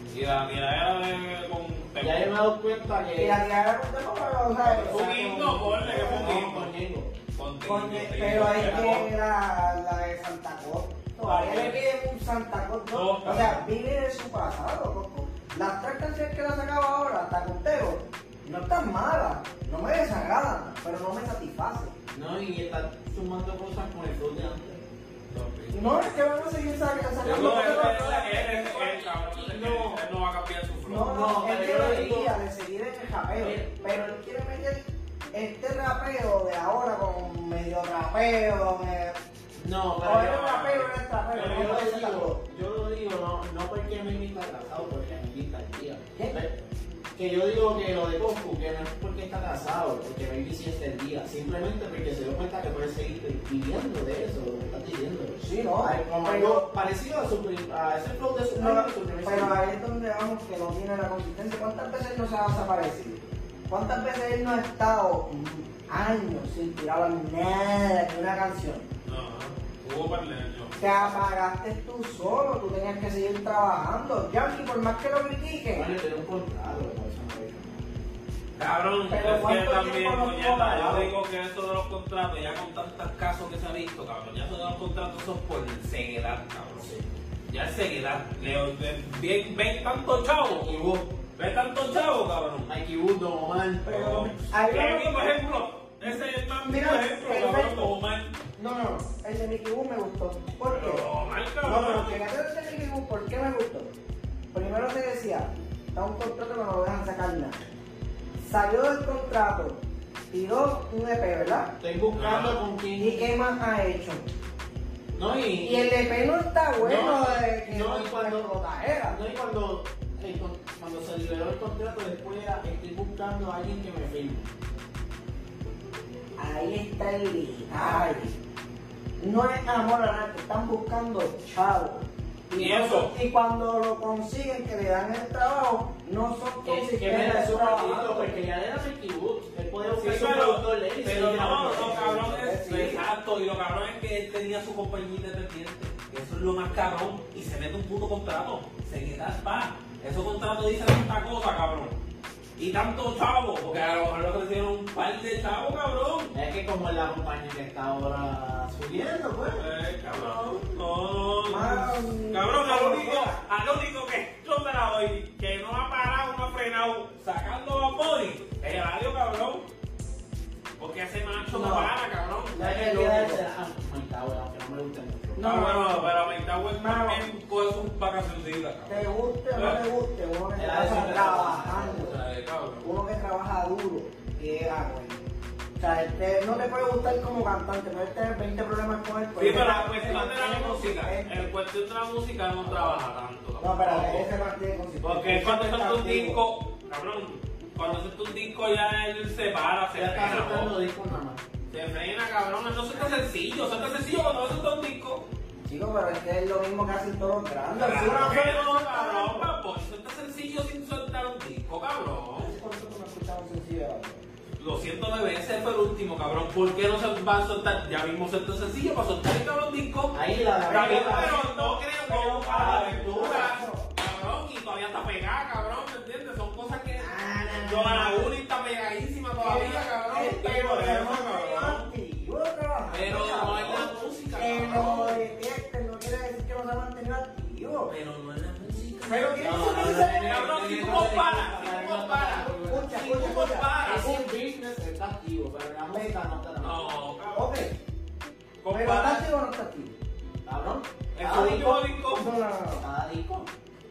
Y la tiradera de con. Ya yo me he dado cuenta que. Y la que haga un tema, pero, o sea, Fue un himno, ponle que fue un No, himno. con Ñengo. con- Porque- pero hay que la, la de Santa Claus. Todavía le piden un Santa Claus. ¿no? No, o sea, vive de su pasado, loco. Las tres canciones que la sacaba ahora, hasta conteo, no están malas. No me desagradan, pero no me satisfacen. No, y está sumando cosas con el flow de antes. No es que van a seguir sac- Yo sacando. creo que cosas. él es el cabrón. él No va a cambiar su flow. No, no, No, él pero quiere yo la de seguir en el rapeo. Mira. Pero él quiere meter este rapeo de ahora con medio rapeo. eh, No, O pero. era rapeo, era trapero, pero no yo, era lo Santa Claus. digo, yo lo digo, no, no porque me invita casado, porque me invita el día. ¿Qué? Pero Que yo digo que lo de Coscu, que no es porque está casado, porque me hiciste el día, simplemente porque se dio cuenta que puede seguir viviendo de eso, lo que estás diciendo. Sí, no, Ay, como pero- algo parecido a, su, prim- a ese flow de su No, de su primer pero single. ahí es donde vamos que no tiene la consistencia. ¿Cuántas veces no se ha desaparecido? ¿Cuántas veces él no ha estado años sin tirar nada de una canción? No, hubo para leer yo. Te apagaste tú solo, tú tenías que seguir trabajando. Yankee, por más que lo critiquen, Coño, tenía un contrato, pues, me parece una vez. Cabrón, Pero es que ¿cuánto también, tiempo nos puñeta, yo cobraron? digo que eso de los contratos, ya con tantos casos que se ha visto, cabrón, ya eso de los contratos son por ceguedad, cabrón. Ya es ceguedad. Leo, ve- Ven, ven tanto chavo, Y vos, ven tanto chavo, cabrón. Mikey Wood, Don Omar. pero... Es ahí el lo- mismo ejemplo. Ese es el más mismo Mira, ejemplo, cabrón, perfecto. como mal. No, no, no, el de Mickey Boom me gustó. ¿Por qué? Pero mal, No, pero cabrón. fíjate el de Mickey Boom, ¿por qué me gustó? Primero se decía, está un contrato que no lo dejan sacar nada. Salió del contrato, tiró un EP, ¿verdad? Estoy buscando con ¿Y quién. qué más ha hecho? No, y. Y el EP no está bueno No, de que no, no, y cuando- era. No, y cuando, el con- cuando se liberó el contrato después era, estoy buscando a alguien que me firme. Ahí está el detalle. No es amor al arte, están buscando chavos. Y no eso. son- y cuando lo consiguen, que le dan el trabajo, no son Que, consistentes. que me da su trabajando. ratito, porque ya era Ricky Woods. Él podía Sí, buscar su pero, productor ley. pero no, no, cabrón, es Sí. exacto, y lo cabrón es que él tenía su compañía independiente, que eso es lo más cabrón, y se mete un puto contrato, se queda pa, esos contratos dicen tanta cosa, cabrón, y tanto chavo, porque a lo mejor le ofrecieron un par de chavos, cabrón. Es que como es la compañía que está ahora subiendo, pues. Eh, cabrón, no, no. Man. Cabrón, al único, al único que yo te la doy, que no ha parado, no ha frenado, sacando a Body, es radio, cabrón. Porque ese macho no, No. para, cabrón. Ya que es yo que darse- ah, está ahora, aunque no me gusta mucho. No, No, bueno, pero me está buen No. también coge sus vacacioncitas, Te cabrón. guste o no te guste, uno que Era eso, está era trabajando. O sea, eh, cabrón. uno que trabaja duro, que es agua. O sea, este, no te puede gustar como cantante, puedes tener 20 problemas con el Sí, pero la Ese cuestión de la mantiene música, consistente. el cuestión de la música no trabaja tanto. No, tampoco. pero ese mantiene consistente. Porque él cuando suelta un Activo. disco, cabrón, cuando suelta un disco ya él se para, se Ya está frena, soltando ¿no? disco nada más. se frena, cabrón, no suelta sencillo, suelta sencillo cuando suelta un disco. Chico, pero es que es lo mismo que hacen todos los grandes. Claro Si uno que hace- no, cabrón, papo, suelta sencillo sin soltar un disco, cabrón. ¿Hace cuánto tú no escuchas un sencillo? Lo siento de veces, fue el último, cabrón, ¿por qué no se va a soltar? Ya mismo suelta sencillo para soltar el cabrón disco. Ahí la Está bien, la- pero no creo que un para la aventura, cabrón, y todavía está pegada, cabrón, ¿me entiendes? Son cosas que... Yo a la uni está pegadísima todavía, cabrón. Este Pero programa cabrón. es activo, trabajando, Pero no es la cabrón. música, Que lo cabrón. detesten, no quiere decir que no se ha mantenido activo. Pero no es la música. Pero ¿quién No, dice no, que no, se- no, Cabrón, si tú comparas, si tú comparas, Escucha, si escucha, tú escucha. comparas... Es un business, está activo, pero la música no está nada. No, cabrón. Ok, pero ¿está Comparas activo o no está activo? Cabrón, el cada disco, único No, no, no, no. cada disco.